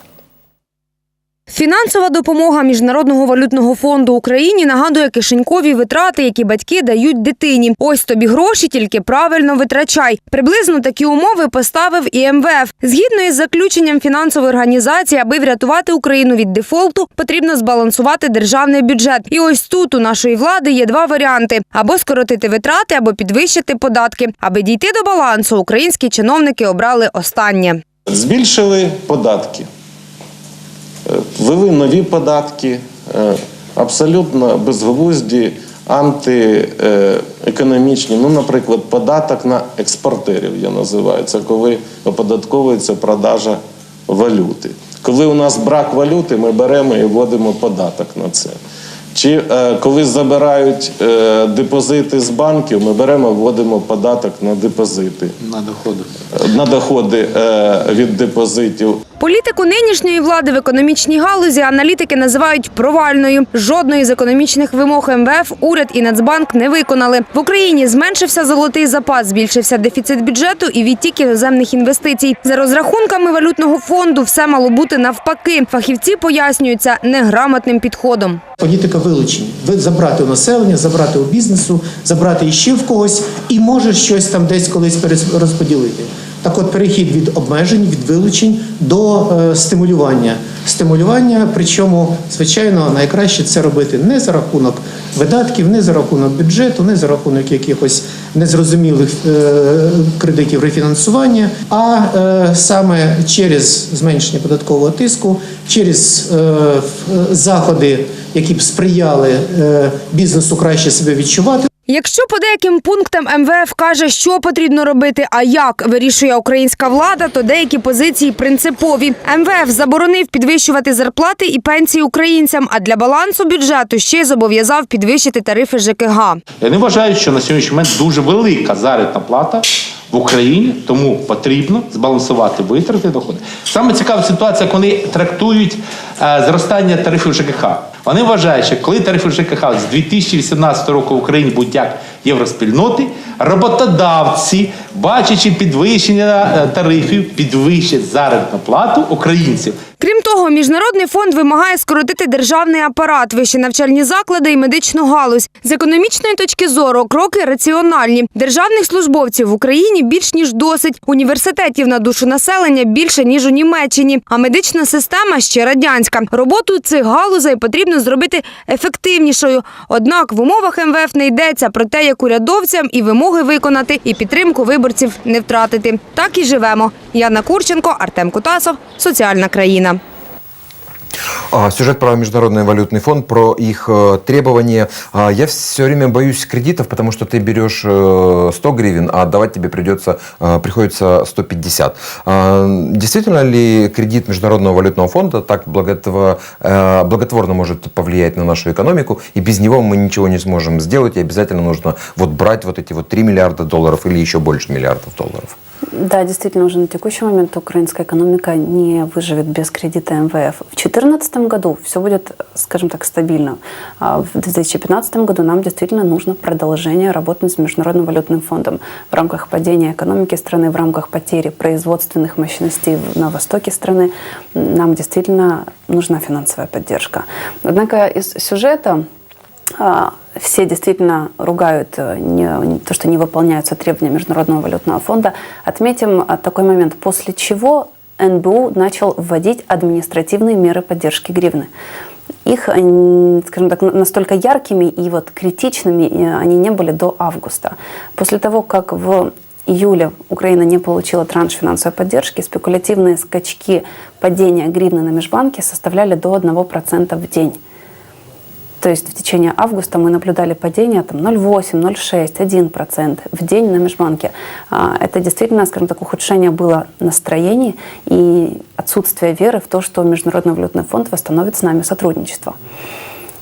Фінансова допомога Міжнародного валютного фонду Україні нагадує кишенькові витрати, які батьки дають дитині. Ось тобі гроші, тільки правильно витрачай. Приблизно такі умови поставив і МВФ. Згідно із заключенням фінансової організації, аби врятувати Україну від дефолту, потрібно збалансувати державний бюджет. І ось тут у нашої влади є два варіанти: або скоротити витрати, або підвищити податки. Аби дійти до балансу, українські чиновники обрали останнє. Збільшили податки, ввели нові податки, е, абсолютно безглузді, антиекономічні. Ну, наприклад, податок на експортерів я називаю. Це коли оподатковується продажа валюти. Коли у нас брак валюти, ми беремо і вводимо податок на це. Чи е, коли забирають е, депозити з банків, ми беремо вводимо податок на депозити, на доходи. на доходи е, від депозитів. Політику нинішньої влади в економічній галузі аналітики називають провальною. Жодної з економічних вимог МВФ уряд і Нацбанк не виконали. В Україні зменшився золотий запас, збільшився дефіцит бюджету і відтік іноземних інвестицій. За розрахунками валютного фонду, все мало бути навпаки. Фахівці пояснюються неграмотним підходом. Політика вилучені. Забрати у населення, забрати у бізнесу, забрати іще в когось і може щось там десь колись розподілити. Так от перехід від обмежень, від вилучень до е, стимулювання. Стимулювання, причому, звичайно, найкраще це робити не за рахунок видатків, не за рахунок бюджету, не за рахунок якихось незрозумілих е, кредитів рефінансування, а е, саме через зменшення податкового тиску, через заходи, які б сприяли бізнесу краще себе відчувати. Якщо по деяким пунктам МВФ каже, що потрібно робити, а як вирішує українська влада, то деякі позиції принципові. МВФ заборонив підвищувати зарплати і пенсії українцям, а для балансу бюджету ще зобов'язав підвищити тарифи ЖКГ. Вони вважають, що на сьогоднішній момент дуже велика заробітна плата в Україні, тому потрібно збалансувати витрати доходи. Саме цікава ситуація, як вони трактують е, зростання тарифів ЖКХ. Вони вважають, що коли тарифи ЖКХ з 2018 року в Україні будуть як євроспільноти, роботодавці, бачачи підвищення е, тарифів, підвищать заробітну плату українців. Крім того, міжнародний фонд вимагає скоротити державний апарат, вищі навчальні заклади і медичну галузь. З економічної точки зору кроки раціональні. Державних службовців в Україні більш ніж досить. Університетів на душу населення більше ніж у Німеччині. А медична система ще радянська. Роботу цих галузей потрібно зробити ефективнішою. Однак в умовах МВФ не йдеться про те, як як урядовцям і вимоги виконати, і підтримку виборців не втратити. Так і живемо. Яна Курченко, Артем Кутасов, соціальна країна. А, Сюжет про Международный валютный фонд, про их э, требования. А, Я все время боюсь кредитов, потому что ты берешь э, 100 гривен, а отдавать тебе придется, э, приходится 150. А, Действительно ли кредит Международного валютного фонда так благотво- э, благотворно может повлиять на нашу экономику, и без него мы ничего не сможем сделать, и обязательно нужно вот брать вот эти вот 3 миллиарда долларов или еще больше миллиардов долларов? Да, действительно, уже на текущий момент украинская экономика не выживет без кредита МВФ. В 2014 году все будет, скажем так, стабильно. А в 2015 году нам действительно нужно продолжение работы с Международным валютным фондом в рамках падения экономики страны, в рамках потери производственных мощностей на востоке страны. Нам действительно нужна финансовая поддержка. Однако из сюжета все действительно ругают э, не- то, что не выполняются требования Международного валютного фонда. Отметим а, такой момент, после чего НБУ начал вводить административные меры поддержки гривны. Их, м, скажем так, на- настолько яркими и вот критичными э, они не были до августа. После того, как в июле Украина не получила транш финансовой поддержки, спекулятивные скачки падения гривны на межбанке составляли до 1% в день. То есть в течение августа мы наблюдали падение там 0,8, 0,6, 1% в день на межбанке. А, Это действительно, скажем так, ухудшение было настроений и отсутствие веры в то, что Международный валютный фонд восстановит с нами сотрудничество.